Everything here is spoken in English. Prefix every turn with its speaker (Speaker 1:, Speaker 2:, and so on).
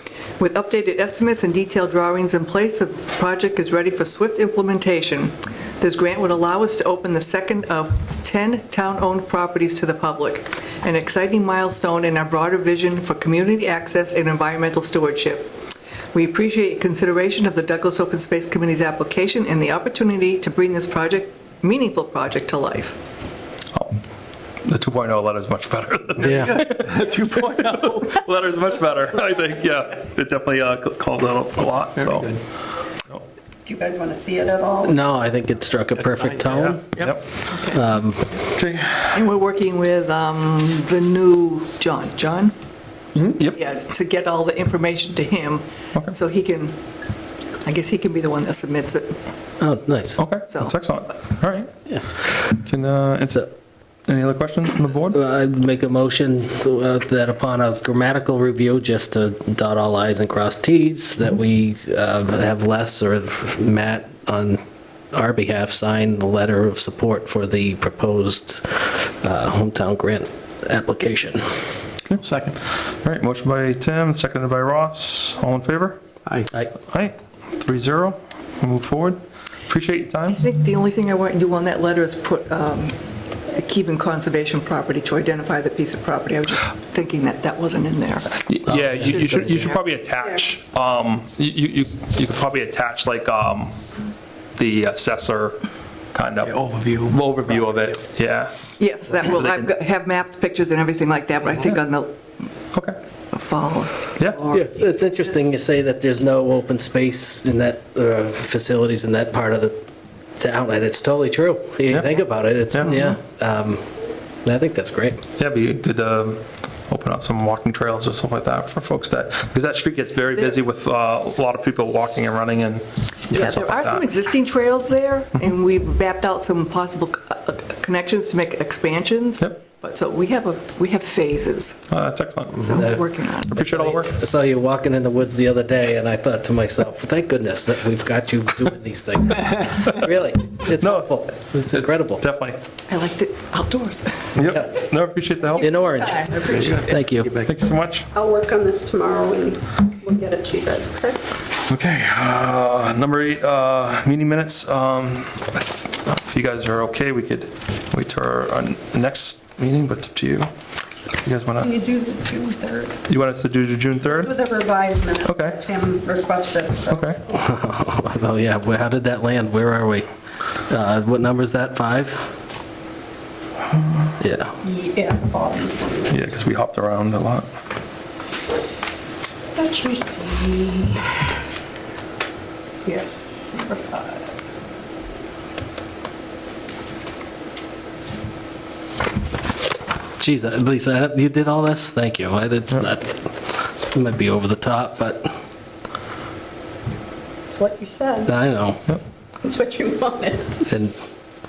Speaker 1: With updated estimates and detailed drawings in place, the project is ready for swift implementation. This grant would allow us to open the second of 10 town-owned properties to the public, an exciting milestone in our broader vision for community access and environmental stewardship. We appreciate consideration of the Douglas Open Space Committee's application and the opportunity to bring this project, meaningful project, to life.
Speaker 2: The 2.0 letter is much better.
Speaker 3: Yeah,
Speaker 2: 2.0 letter is much better, I think, yeah. It definitely uh, c- called out a lot, so.
Speaker 4: Do you guys want to see it at all?
Speaker 3: no, I think it struck a perfect tone.
Speaker 2: Yep. Okay,
Speaker 1: And we're working with um, the new John, John?
Speaker 2: Mm-hmm. Yep.
Speaker 1: Yeah, to get all the information to him,
Speaker 2: Okay.
Speaker 1: so he can, I guess he can be the one that submits it.
Speaker 3: Oh, nice.
Speaker 2: okay,
Speaker 1: So-
Speaker 2: that's excellent. All right. Can, uh, is,
Speaker 3: So-
Speaker 2: any other questions from the board?
Speaker 3: Well, I'd make a motion uh, that upon a grammatical review, just to dot all i's and cross t's, that we uh, have Les or Matt on our behalf sign the letter of support for the proposed uh, hometown grant application.
Speaker 5: Second.
Speaker 2: All right, motion by Tim, seconded by Ross. All in favor?
Speaker 3: I-
Speaker 2: Aye, 3-0. We'll Move forward. Appreciate your time.
Speaker 1: I think the only thing I want to do on that letter is put um, the Keven Conservation property to identify the piece of property. I was just thinking that that wasn't in there.
Speaker 2: Yeah, you you should, you should
Speaker 1: Yeah.
Speaker 2: probably attach, um, you, you, you- you could probably attach like, um, the assessor kind of.
Speaker 5: Overview.
Speaker 2: Overview of it, yeah.
Speaker 1: Yes, that
Speaker 2: So
Speaker 1: will,
Speaker 2: they
Speaker 1: I've
Speaker 2: can-
Speaker 1: got- have maps, pictures, and everything like that, but I think on the
Speaker 2: Okay,
Speaker 1: fall.
Speaker 2: yeah.
Speaker 1: or-
Speaker 3: Yeah, it's interesting you say that there's no open space in that, uh, facilities in that part of the town, and it's totally true. You
Speaker 2: Yeah.
Speaker 3: think about it, it's,
Speaker 2: Yeah.
Speaker 3: yeah. um, I think that's great.
Speaker 2: Yeah, it'd be good to um, open up some walking trails or stuff like that for folks that, because that street gets very busy with uh, a lot of people walking and running and
Speaker 1: Yeah,
Speaker 2: stuff
Speaker 1: there
Speaker 2: like
Speaker 1: are some
Speaker 2: that. Mm-hmm.
Speaker 1: existing trails there, and we've mapped out some possible uh, uh, connections to make expansions.
Speaker 2: Yep.
Speaker 1: But so we have, a we have phases,
Speaker 2: Uh, That's excellent.
Speaker 1: so we're working on it.
Speaker 2: Appreciate all the work.
Speaker 3: I saw you walking in the woods the other day, and I thought to myself, thank goodness that we've got you doing these things. Really, it's
Speaker 2: No.
Speaker 3: helpful, it's incredible.
Speaker 2: Definitely.
Speaker 1: I like the outdoors.
Speaker 2: Yep, no, appreciate the help.
Speaker 3: In orange,
Speaker 4: I appreciate it.
Speaker 3: thank you.
Speaker 2: Thank you so much.
Speaker 4: I'll work on this tomorrow and we'll get it to you guys, okay?
Speaker 2: Okay, uh, number eight, uh, meeting minutes. Um, If you guys are okay, we could wait till our our next meeting, but it's up to you. You guys want
Speaker 4: You do the June 3rd,
Speaker 2: to, you want us to do the June 3rd?
Speaker 4: with a revised minute.
Speaker 2: Okay.
Speaker 4: Tim requested.
Speaker 2: Okay.
Speaker 3: Oh, yeah, well, how did that land? Where are we? Uh, What number is that, five? Yeah.
Speaker 4: Yeah, Bobby.
Speaker 2: Yeah, because we hopped around a lot.
Speaker 4: That you see. Yes, number five.
Speaker 3: Geez, uh, Lisa, you did all this? Thank you. I did, not- it might be over the top, but
Speaker 4: It's what you said.
Speaker 3: I know.
Speaker 4: It's what you wanted.
Speaker 3: And